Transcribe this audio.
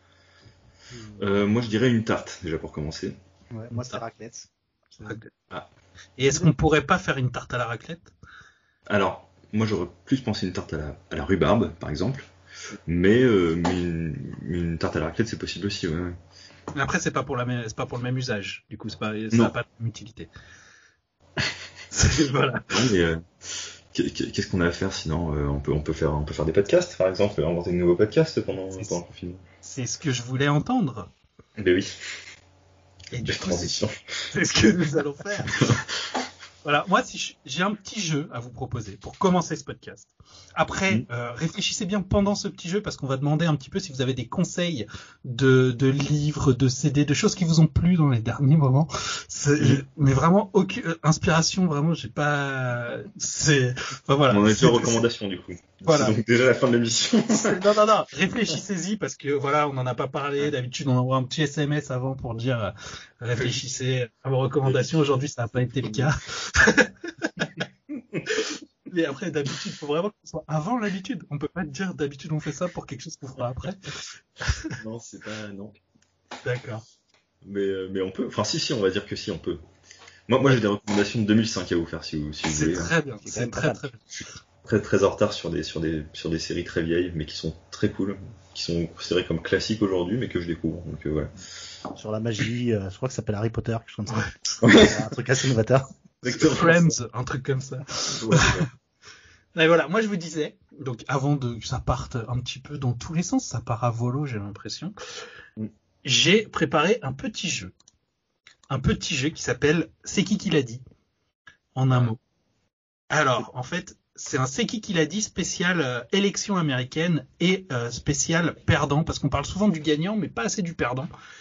Euh, moi, je dirais une tarte, déjà pour commencer. Ouais, moi, c'est raclette. Ah. Et est-ce qu'on pourrait pas faire une tarte à la raclette Alors, moi, j'aurais plus pensé une tarte à la, à la rhubarbe, par exemple. mais, euh, mais une, une tarte à la raclette, c'est possible aussi. ouais, ouais. Mais après, c'est pas pour la même, c'est pas pour le même usage. Du coup, c'est pas, ça Non. n'a pas la même utilité. C'est- voilà. Non, mais, euh, qu'est- qu'est- Qu'est-ce qu'on a à faire sinon Euh, on peut, on, peut faire, on peut faire des podcasts, par exemple, euh, inventer de nouveaux podcasts pendant, C'est- pendant le confinement. C'est ce que je voulais entendre. Ben oui, Et de du coup, c'est transition. c'est ce que nous allons faire. Voilà, moi, si je- j'ai un petit jeu à vous proposer pour commencer ce podcast. Après, Mhm. euh, réfléchissez bien pendant ce petit jeu parce qu'on va demander un petit peu si vous avez des conseils de, de livres, de CD, de choses qui vous ont plu dans les derniers moments. C'est- je- Mais vraiment, aucune euh, inspiration, vraiment, j'ai pas. C'est. Enfin voilà. on Ah, a C'est- plusieurs recommandations du coup. Voilà. C'est donc déjà la fin de l'émission. c'est- Non, non, non, réfléchissez-y parce que voilà, on n'en a pas parlé. D'habitude, on envoie un petit SMS avant pour dire euh, réfléchissez à vos recommandations. Aujourd'hui, ça n'a pas été le cas. Mais après, d'habitude, faut vraiment que ce soit avant l'habitude. On peut pas te dire d'habitude on fait ça pour quelque chose qu'on fera après. non, c'est pas. Non. D'accord. Mais, euh, mais on peut. Enfin, si, si, on va dire que si, on peut. Moi, moi j'ai des recommandations de 2005 à vous faire si vous, si vous C'est voulez. très bien. C'est quand C'est même très pas très bien. Très, très en retard sur des, sur, des, sur des séries très vieilles, mais qui sont très cool, qui sont considérées comme classiques aujourd'hui, mais que je découvre. Donc euh, voilà. Sur la magie, euh, je crois que ça s'appelle Harry Potter, quelque chose comme ça. un truc assez novateur. Friends, un truc comme ça. Ouais, ouais. Mais voilà, moi je vous disais, donc avant de, que ça parte un petit peu dans tous les sens, ça part à volo, j'ai l'impression. Mm. J'ai préparé un petit jeu. Un petit jeu qui s'appelle C'est qui qui l'a dit En un mot. Alors, en fait, c'est un C'est qui qui l'a dit spécial euh, élection américaine et euh, spécial perdant, parce qu'on parle souvent du gagnant, mais pas assez du perdant.